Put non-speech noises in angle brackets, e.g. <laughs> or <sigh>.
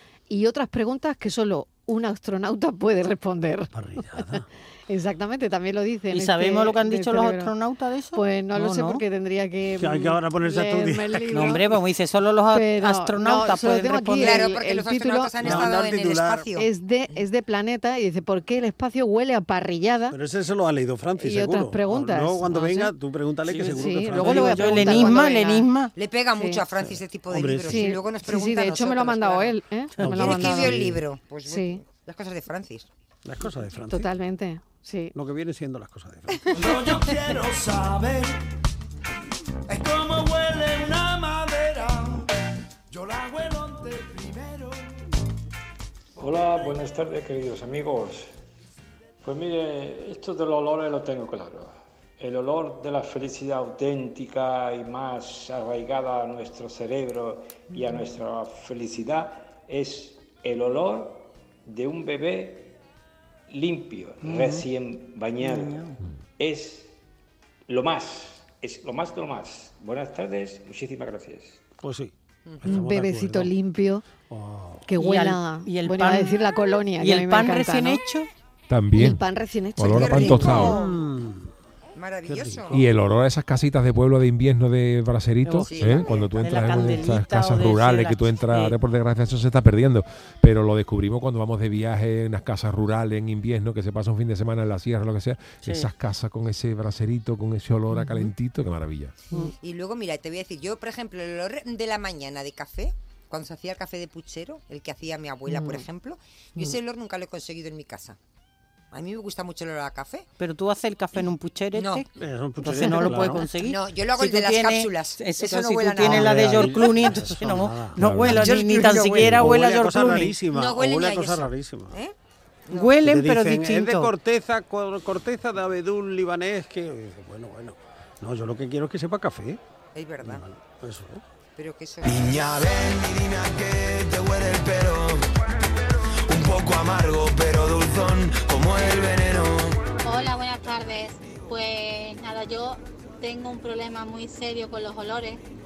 Y otras preguntas que solo un astronauta puede responder. Parrillada. <laughs> Exactamente, también lo dice. en ¿Y este- sabemos lo que han en dicho este los libro. astronautas de eso? Pues no, lo sé porque tendría que. Que hay que ahora ponerse a leerme estudiar. el No, libro. No, hombre, como dice, solo los a- Pero, no, astronautas solo pueden tengo aquí responder. el- Claro, porque el los título- astronautas han No, estado no, en el titular. espacio. Es de, es de Planeta y dice, ¿por qué el espacio huele a parrillada? Pero ese se lo ha leído Francis, Y otras seguro. preguntas, Luego cuando no sé. venga, tú pregúntale que seguro sí, que Francis... luego le voy a Yo, el preguntar enigma, cuando el venga. enigma. Le pega mucho Sí. a Francis este tipo de Hombre, libros. sí. Y luego nos sí, sí, pregunta de hecho me lo ha mandado él. ¿eh? Me lo ha ¿Quién mandado escribió el él. libro? Pues Sí. bueno, las cosas de Francis. Las cosas de Francis. Totalmente, sí. Lo que vienen siendo las cosas de Francis. Lo yo quiero saber es cómo huele una madera. Yo la huelo antes primero. Hola, buenas tardes queridos amigos. Pues mire, esto de los olores lo tengo claro. El olor de la felicidad auténtica y más arraigada a nuestro cerebro y a nuestra felicidad es el olor de un bebé limpio, recién bañado. Es lo más, es lo más de lo más. Buenas tardes, muchísimas gracias. Pues sí. Un estamos de bebecito acuerdo. limpio que huela. y el bueno, iba a pan- decir la colonia. Y que a mí el me pan encanta, recién ¿no? hecho. Y También. el pan recién hecho. Olor a qué pan rico. tostado. Maravilloso. Y el olor a esas casitas de pueblo de invierno de braserito, Sí, ¿eh? también. cuando tú De la entras en candelita estas o casas de ese, rurales, la- que tú entras, sí. ahora, por desgracia eso se está perdiendo, pero lo descubrimos cuando vamos de viaje en las casas rurales en invierno, que se pasa un fin de semana en la sierra, lo que sea, Sí. esas casas con ese braserito, con ese olor a calentito, qué maravilla. Y luego, mira, te voy a decir, yo, por ejemplo, el olor de la mañana de café, cuando se hacía el café de puchero, el que hacía mi abuela, Mm. por ejemplo, yo ese olor nunca lo he conseguido en mi casa. A mí me gusta mucho el olor a café. Pero tú haces el café en un pucherete. No. Es un puto Entonces no lo claro. puedes conseguir. No, yo lo hago el tú de las cápsulas. Eso claro, no si huele a tú tienes nada. la de George Eso Clooney, entonces no, nada. no, Claro. huele, George ni, ni Clooney tan no huele. siquiera O huele a a George cosas Clooney. rarísimas. No o huele huele a ni a cosas eso. rarísimas. ¿eh? Huelen, Que pero dicen, Es de distinto. corteza, cor- corteza de abedul libanés que... y dices, Bueno, bueno. No, yo lo que quiero es que sepa café. Es verdad. Eso, ¿eh? Pero que eso. Niña, ven y dime a qué te huele el pelo. Un poco amargo, pero dulzón, como el veneno. Hola, buenas tardes. Pues nada, yo tengo un problema muy serio con los olores